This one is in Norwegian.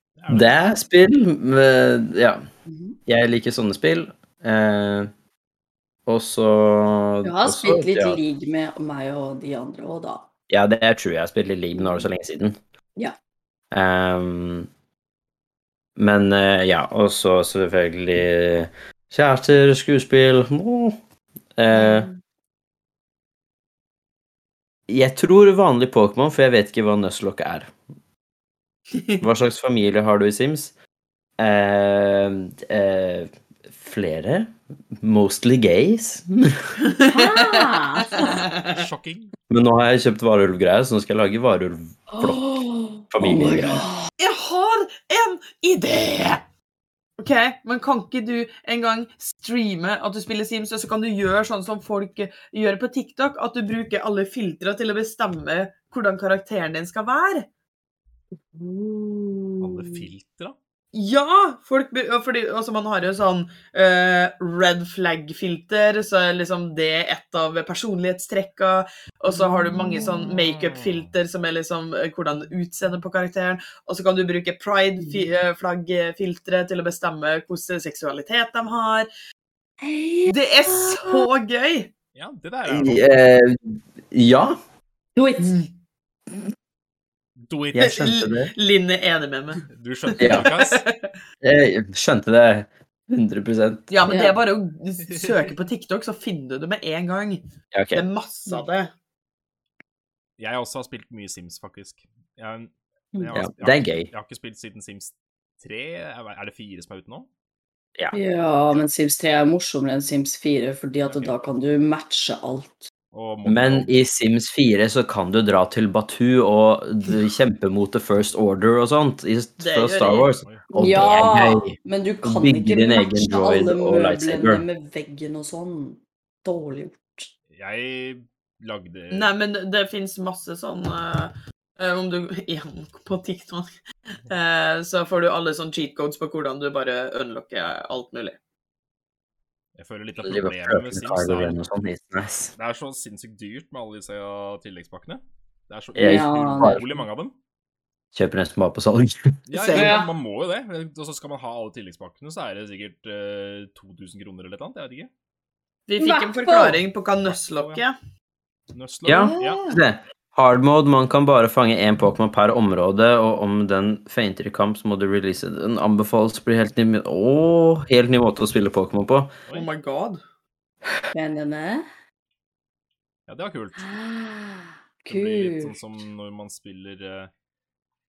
Det er spill. men, Ja. Mhm. Jeg liker sånne spill. Eh, og så Du har og så- spilt litt ja, league med meg og de andre òg, da. Ja, det er true. Jeg har spilt litt League, men nå er det så lenge siden. Ja. Ehm, men eh, ja, og så selvfølgelig kjærester, skuespill Nå. Eh, Mm. jeg tror vanlig Pokémon, for jeg vet ikke hva Nuzlocke er. Hva slags familie har du i Sims? Eh, eh, flere? Mostly gays? Sjokking. Men nå har jeg kjøpt varulvgreier, så nå skal jeg lage varulv... Flott. Åh, Familiegreier. oh my god. Jeg har en idé! Ok, men kan ikke du en gang streame at du spiller Sims, og så kan du gjøre sånn som folk gjør på TikTok, at du bruker alle filtre til å bestemme hvordan karakteren din skal være? Alle filtra? Ja! Folk, be- ja, fordi, altså man har jo sånn eh, red flag-filter, så er liksom det er et av personlighetstrekka. Og så har du mange sånn makeup-filter, som er liksom eh, hvordan utseendet på karakteren. Og så kan du bruke pride-flagg-filtre til å bestemme hvordan seksualitet de har. Det er så gøy! Ja, det der er jo Eh, ja, Do it! Do it. jeg skjønte det. Linn er enig med meg. Du skjønte det, Ja. Lukas? Jeg Eh, skjønte det 100 Ja, men det Ja. er bare å søke på TikTok, så finner du det med en gang. Ja, ok. Det er masse av det. Jeg også har spilt mye Sims, faktisk. Jeg, jeg, har, Ja, jeg, det har, er gøy. jeg har ikke spilt siden Sims 3. Er er det 4 som er ute nå? Ja, men Sims 3 er morsommere enn Sims 4, fordi at da kan du matche alt. Og Mongo. Men i Sims 4 så kan du dra til Batu og d- kjempe mot The First Order og sånt i, Det fra gjør Star jeg. Wars. Oi. Og ja, det er gøy. men du kan Bygge ikke din egen matche droid alle og møblene lightsaber. med veggen og sånn. Dårlig gjort. Jeg lagde Eh. Nei, men det fins masse sånn eh, eh, Om du igjen på TikTok, eh, så får du alle sånne cheat codes på hvordan du bare unlocker alt mulig. Jeg føler litt av Driver og problemet med prøver Sims. Tiger Wren Er, og sånn. It's nice. det er så sinnssykt dyrt med alle disse ja, tilleggspakkene. Det er så Jeg Ja, utrolig mange av dem. Kjøper nesten bare på salg. Ja, Selv- ja, man må jo det. Og så skal man ha alle tilleggspakkene, så er det sikkert eh, 2000 kroner eller noe. Jeg vet ikke. Vi fikk en Hvertfall. forklaring på hva nøsslokk er. Nøsler? Ja. Det. Hard mode, man kan bare fange én Pokémon per område, og om den feinter i kamp, så må du release den. Anbefales blir helt ny, Åh, helt ny måte å spille Pokémon på. Oi. Oh my god. Mener jeg med? ja, det var kult. Ah, Det blir litt sånn Kult. som når man spiller eh,